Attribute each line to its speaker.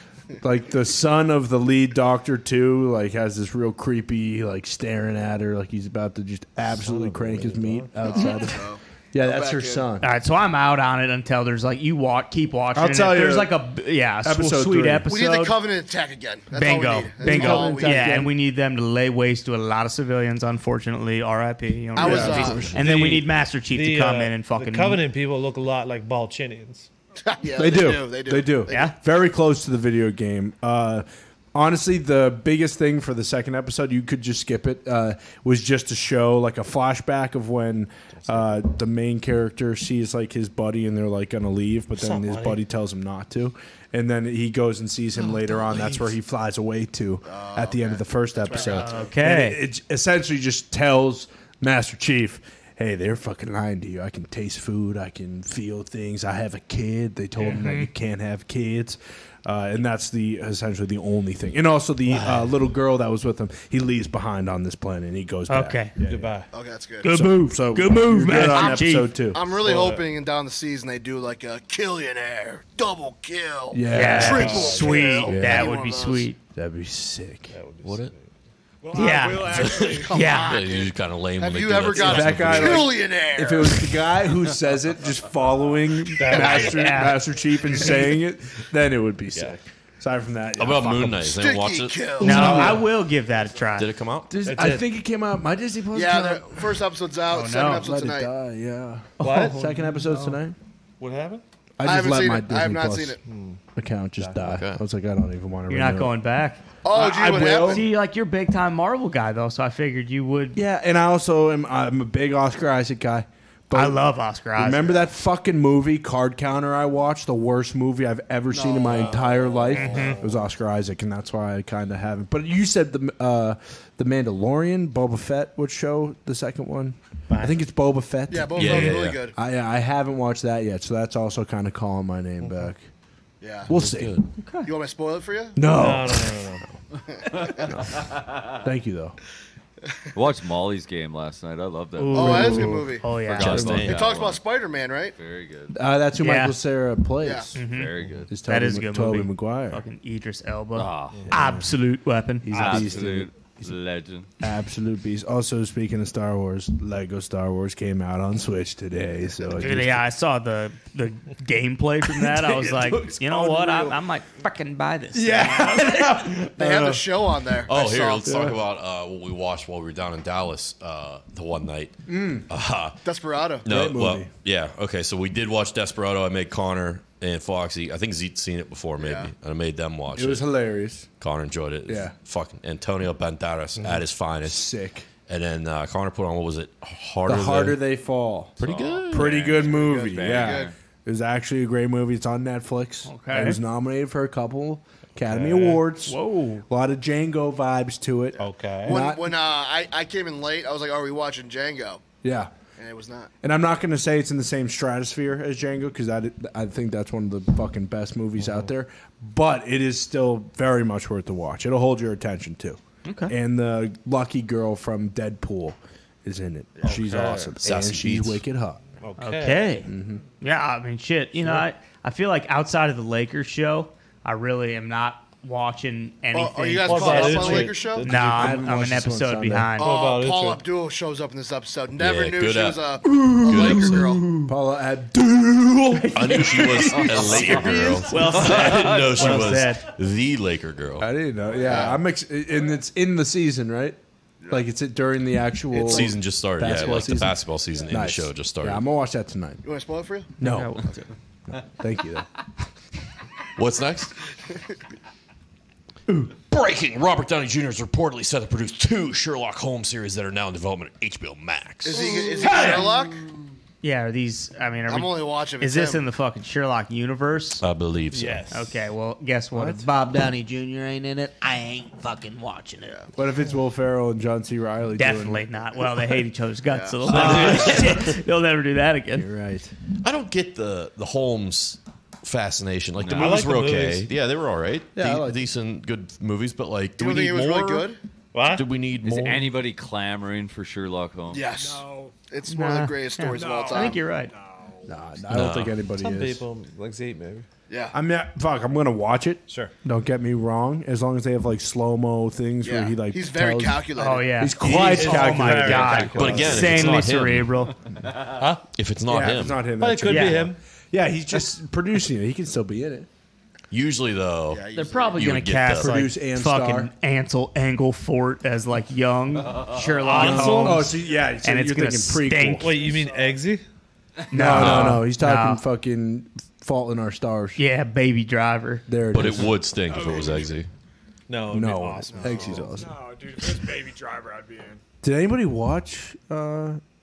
Speaker 1: like the son of the lead doctor too. Like has this real creepy, like staring at her, like he's about to just absolutely crank his meat outside.
Speaker 2: Oh.
Speaker 1: of Yeah, that's
Speaker 2: back
Speaker 1: her
Speaker 2: in.
Speaker 1: son.
Speaker 3: All right, so I'm out on it until there's like you walk, keep watching.
Speaker 1: I'll
Speaker 3: and
Speaker 1: tell
Speaker 3: if
Speaker 1: you,
Speaker 3: There's like a b- yeah, a
Speaker 1: episode
Speaker 3: sweet
Speaker 1: three.
Speaker 3: episode.
Speaker 2: We need the Covenant attack again. That's all we
Speaker 3: Bingo,
Speaker 2: need. That's all
Speaker 3: bingo.
Speaker 2: we
Speaker 3: Yeah,
Speaker 2: need.
Speaker 3: and we need them to lay waste to a lot of civilians. Unfortunately, R.I.P. You know,
Speaker 2: I was,
Speaker 3: rest in
Speaker 2: uh,
Speaker 3: peace. and then we need Master Chief to
Speaker 1: uh,
Speaker 3: come in and fucking
Speaker 4: the Covenant people look a lot like Balchinians.
Speaker 2: Yeah,
Speaker 1: they, do.
Speaker 2: They do.
Speaker 1: They do.
Speaker 3: Yeah.
Speaker 1: Very close to the video game. Uh, honestly, the biggest thing for the second episode, you could just skip it, uh, was just to show like a flashback of when uh, the main character sees like his buddy and they're like going to leave, but then
Speaker 4: not
Speaker 1: his
Speaker 4: funny.
Speaker 1: buddy tells him not to. And then he goes and sees him later on. That's where he flies away to at the end of the first episode.
Speaker 3: Okay.
Speaker 1: And It, it essentially just tells Master Chief, "Hey, they're fucking lying to you. I can taste food. I can feel things. I have a kid. They told me that
Speaker 3: Mm-hmm.
Speaker 1: you can't have kids." Uh, and that's the essentially the only thing. And also the uh, little girl that was with him, he leaves behind on this planet and he goes back.
Speaker 3: Okay.
Speaker 1: Yeah, yeah.
Speaker 4: Goodbye.
Speaker 2: Okay, Oh, that's good.
Speaker 3: Good
Speaker 1: So-
Speaker 3: move.
Speaker 1: So
Speaker 3: good move,
Speaker 1: you're good on
Speaker 3: Master Chief.
Speaker 1: episode two.
Speaker 2: I'm really hoping and down the season they do like a killionaire, double kill.
Speaker 1: Yeah.
Speaker 3: Yeah,
Speaker 2: Triple
Speaker 3: sweet.
Speaker 2: kill.
Speaker 3: That
Speaker 2: Any
Speaker 3: would
Speaker 2: one
Speaker 3: be
Speaker 2: of those.
Speaker 3: sweet.
Speaker 1: That'd be sick.
Speaker 5: Would it?
Speaker 6: Well, I
Speaker 3: Yeah.
Speaker 6: will actually.
Speaker 2: Come
Speaker 3: Yeah.
Speaker 2: on,
Speaker 5: Yeah,
Speaker 2: dude.
Speaker 5: you just kind of lame.
Speaker 2: Have
Speaker 5: when
Speaker 2: you
Speaker 5: they do
Speaker 2: ever
Speaker 5: that
Speaker 2: got
Speaker 5: stuff.
Speaker 1: That
Speaker 2: a
Speaker 1: guy, like,
Speaker 2: trillionaire?
Speaker 1: If it was the guy who says it, just following Master,
Speaker 3: Yeah.
Speaker 1: Master Chief and saying it, then it would be sick. Aside from that,
Speaker 5: How
Speaker 1: yeah,
Speaker 5: about
Speaker 1: fuck
Speaker 5: Moon
Speaker 1: 'em.
Speaker 5: Knight? Did anyone
Speaker 2: Sticky
Speaker 5: watch it?
Speaker 2: kill.
Speaker 3: No, I will give that a try.
Speaker 5: Did it come out?
Speaker 1: There's-
Speaker 4: That's
Speaker 1: I
Speaker 4: it.
Speaker 1: think it came out. My Disney Plus.
Speaker 2: Yeah,
Speaker 1: came
Speaker 2: the
Speaker 1: out.
Speaker 2: first episode's out. second
Speaker 3: no.
Speaker 2: episode
Speaker 1: let it
Speaker 2: tonight.
Speaker 1: die. Yeah.
Speaker 4: What?
Speaker 1: Second episode's tonight.
Speaker 4: What happened?
Speaker 1: I
Speaker 2: I
Speaker 1: just
Speaker 2: haven't
Speaker 1: let
Speaker 2: seen
Speaker 1: my
Speaker 2: it.
Speaker 1: Disney
Speaker 2: I have not
Speaker 1: Plus
Speaker 2: seen it.
Speaker 1: account just die.
Speaker 5: Okay.
Speaker 1: I was like, I don't even want to.
Speaker 3: You're not going back.
Speaker 2: Oh, gee,
Speaker 1: I
Speaker 2: what
Speaker 1: will.
Speaker 2: happened?
Speaker 3: See, like you're a big time Marvel guy though, so I figured you would.
Speaker 1: Yeah, and I also am. I'm a big Oscar Isaac guy. But
Speaker 3: I love Oscar Isaac.
Speaker 1: Remember that fucking movie Card Counter I watched? The worst movie I've ever seen in my entire
Speaker 2: Mm-hmm.
Speaker 1: life. It was Oscar Isaac, and that's why I kind of haven't. But you said the uh, the Mandalorian, Boba Fett would show the second one. I think it's Boba Fett.
Speaker 2: Yeah, both
Speaker 5: Yeah,
Speaker 2: of them
Speaker 5: yeah,
Speaker 2: really
Speaker 5: yeah.
Speaker 2: good.
Speaker 1: I I haven't watched that yet, so that's also kind of calling my name back.
Speaker 2: Mm-hmm. Yeah.
Speaker 1: We'll see.
Speaker 5: Good.
Speaker 2: You want me to spoil it for you?
Speaker 1: No,
Speaker 4: No, no, no, no, no.
Speaker 1: thank you though.
Speaker 7: I watched Molly's game last night. I love that.
Speaker 3: Ooh.
Speaker 2: Oh, that is a good movie.
Speaker 3: Oh yeah.
Speaker 7: Forgot
Speaker 5: Just
Speaker 7: about
Speaker 5: saying.
Speaker 2: It
Speaker 7: that
Speaker 2: talks
Speaker 7: one.
Speaker 2: about Spider Man, right?
Speaker 7: Very good.
Speaker 1: Uh, that's who
Speaker 3: Yeah.
Speaker 1: Michael Sarah plays.
Speaker 2: Yeah.
Speaker 7: Very good.
Speaker 1: Is Toby,
Speaker 3: That is a good
Speaker 1: Toby
Speaker 3: movie.
Speaker 1: Maguire.
Speaker 3: Fucking Idris Elba.
Speaker 7: Ah.
Speaker 3: Absolute weapon.
Speaker 1: He's a beast. dude.
Speaker 7: Absolute legend.
Speaker 1: Absolute beast. Also, speaking of Star Wars, Lego Star Wars came out on Switch today. So
Speaker 2: Oh,
Speaker 1: I
Speaker 3: Dude,
Speaker 1: just-
Speaker 3: yeah, I saw the the gameplay from that. I was like, you know what? I, I might fucking buy this. Yeah.
Speaker 2: They have the show on there.
Speaker 5: Oh,
Speaker 2: I
Speaker 5: here,
Speaker 2: saw
Speaker 5: let's talk about uh, what we watched while we were down in Dallas uh, the one night. Uh-huh.
Speaker 2: Desperado.
Speaker 5: No,
Speaker 1: Great
Speaker 5: well,
Speaker 1: movie.
Speaker 5: yeah, okay. So we did watch Desperado. I made Connor and Foxy. I think Zeke's seen it before, maybe.
Speaker 2: Yeah.
Speaker 5: And I made them watch
Speaker 1: it
Speaker 5: it.
Speaker 1: was hilarious.
Speaker 5: Connor enjoyed it.
Speaker 1: Yeah. Mm-hmm.
Speaker 5: Fucking Antonio Banderas at his finest.
Speaker 1: Sick.
Speaker 5: And then uh, Connor put on what was it? Harder.
Speaker 1: The harder
Speaker 5: than,
Speaker 1: they fall.
Speaker 5: pretty good.
Speaker 1: Pretty good movie.
Speaker 2: Very
Speaker 1: yeah.
Speaker 2: good.
Speaker 1: It was actually a great movie. It's on Netflix.
Speaker 3: Okay.
Speaker 1: It was nominated for a couple Academy Awards.
Speaker 3: Whoa.
Speaker 1: A lot of Django vibes to it.
Speaker 4: Okay.
Speaker 2: When,
Speaker 1: Not-
Speaker 2: when uh, I, I came in late, I was like, are we watching Django?
Speaker 1: Yeah.
Speaker 2: And it was not.
Speaker 1: And I'm not going to say it's in the same stratosphere as Django because I, did- I think that's one of the fucking best movies
Speaker 3: Uh-huh.
Speaker 1: out there. But it is still very much worth the watch. It'll hold your attention too.
Speaker 3: Okay.
Speaker 1: And the lucky girl from Deadpool is in it. She's awesome.
Speaker 5: Sassy
Speaker 1: and she's
Speaker 5: Beats.
Speaker 1: wicked hot.
Speaker 3: Uh,
Speaker 1: Mm-hmm.
Speaker 3: Okay. Yeah, I mean, shit. You know, I, I feel like outside of the Lakers show, I really am not watching anything.
Speaker 2: Oh, are you guys
Speaker 4: What
Speaker 2: caught
Speaker 4: about
Speaker 2: up
Speaker 4: it,
Speaker 2: on the
Speaker 4: Jake?
Speaker 2: Lakers show?
Speaker 3: no, I'm,
Speaker 1: haven't watched
Speaker 3: I'm an
Speaker 1: this one
Speaker 3: episode
Speaker 1: Sunday.
Speaker 3: behind.
Speaker 2: Oh,
Speaker 4: about it,
Speaker 2: Paula
Speaker 4: Jake?
Speaker 2: Abdul shows up in this episode. Never
Speaker 5: Yeah,
Speaker 2: knew
Speaker 5: good
Speaker 2: she was a,
Speaker 5: app.
Speaker 2: a Laker
Speaker 5: episode.
Speaker 2: girl.
Speaker 1: Paula Abdul.
Speaker 5: I knew she was a Laker girl.
Speaker 3: Well
Speaker 5: I didn't know she
Speaker 3: Well
Speaker 5: was
Speaker 3: said.
Speaker 5: the Laker girl.
Speaker 1: I didn't know. Yeah, I'm ex- and it's in the season, right? Like it's during the actual
Speaker 5: The season just started. Yeah,
Speaker 1: Basketball
Speaker 5: like
Speaker 1: season?
Speaker 5: the basketball season in the
Speaker 1: Nice.
Speaker 5: show just started.
Speaker 1: Yeah, I'm gonna watch that tonight.
Speaker 2: You want to spoil it for you?
Speaker 1: No, thank you. Though.
Speaker 5: What's next? Breaking: Robert Downey Jr. has reportedly set to produce two Sherlock Holmes series that are now in development at HBO Max.
Speaker 2: Is he, is he Sherlock?
Speaker 3: Yeah, are these? I mean, are
Speaker 2: I'm
Speaker 3: we-
Speaker 2: only watching. if
Speaker 3: Is
Speaker 2: it's
Speaker 3: this
Speaker 2: him.
Speaker 3: in the fucking Sherlock universe?
Speaker 5: I believe so.
Speaker 4: Yes.
Speaker 3: Okay, well, guess what?
Speaker 1: What?
Speaker 3: If Bob Downey Jr. ain't in it, I ain't fucking watching it.
Speaker 1: What if it's Will Ferrell and John C. Riley?
Speaker 3: Definitely not. Well, they hate each other's guts. So they'll, never, they'll never do that again.
Speaker 1: You're right.
Speaker 5: I don't get the the Holmes fascination. Like the
Speaker 4: No, I
Speaker 5: movies
Speaker 4: like
Speaker 5: were
Speaker 4: the
Speaker 5: okay.
Speaker 4: movies.
Speaker 5: Yeah, they were all right.
Speaker 1: Yeah, I
Speaker 5: De-
Speaker 1: like-
Speaker 5: decent, good movies. But like, do
Speaker 2: You
Speaker 5: we
Speaker 2: don't
Speaker 5: need
Speaker 2: think it was
Speaker 5: more?
Speaker 2: really good?
Speaker 4: What?
Speaker 5: Do we need
Speaker 7: Is
Speaker 5: more?
Speaker 7: anybody clamoring for Sherlock Holmes?
Speaker 2: Yes.
Speaker 6: No.
Speaker 2: It's one of
Speaker 3: Nah.
Speaker 2: the greatest stories
Speaker 6: No.
Speaker 2: of all time.
Speaker 3: I think you're right.
Speaker 1: Nah, I don't think anybody
Speaker 4: Some
Speaker 1: is.
Speaker 4: people like Zate, maybe.
Speaker 2: Yeah.
Speaker 1: I mean, fuck, I'm gonna watch it.
Speaker 4: Sure.
Speaker 1: Don't get me wrong. As long as they have like slow mo things
Speaker 2: yeah.
Speaker 1: where he like
Speaker 2: He's very
Speaker 1: tells-
Speaker 2: calculated.
Speaker 3: Oh yeah,
Speaker 1: He's quite
Speaker 4: He's- oh my
Speaker 1: calculated.
Speaker 4: God.
Speaker 5: But again, if it's
Speaker 3: insanely
Speaker 5: not him,
Speaker 3: cerebral.
Speaker 5: if it's not
Speaker 1: yeah,
Speaker 5: him,
Speaker 1: it's not him.
Speaker 4: But it
Speaker 1: that's
Speaker 4: could
Speaker 1: it.
Speaker 3: Yeah.
Speaker 4: be him.
Speaker 1: Yeah, he's just producing it. He can still be in it.
Speaker 5: usually though,
Speaker 2: Yeah, he's-
Speaker 3: They're probably
Speaker 5: You
Speaker 3: gonna
Speaker 5: would get
Speaker 3: cast
Speaker 5: that.
Speaker 3: like
Speaker 1: Produce and
Speaker 3: fucking
Speaker 1: star.
Speaker 3: Ansel Englefort as like young Sherlock
Speaker 1: Oh,
Speaker 3: Holmes.
Speaker 1: so yeah, so
Speaker 3: And it's
Speaker 1: you're
Speaker 3: gonna
Speaker 1: thinking prequel.
Speaker 3: stink.
Speaker 4: Wait, you mean Eggsy?
Speaker 1: No, no, no. He's talking
Speaker 3: No.
Speaker 1: fucking Fault in Our Stars.
Speaker 3: Yeah, Baby Driver.
Speaker 1: There it
Speaker 5: but
Speaker 1: is.
Speaker 5: it would stink if it was Eggsy.
Speaker 4: No, it'd be
Speaker 1: no,
Speaker 4: awesome.
Speaker 1: Thanks, he's awesome.
Speaker 6: No, dude, if it was Baby Driver, I'd be in.
Speaker 1: Did anybody watch uh,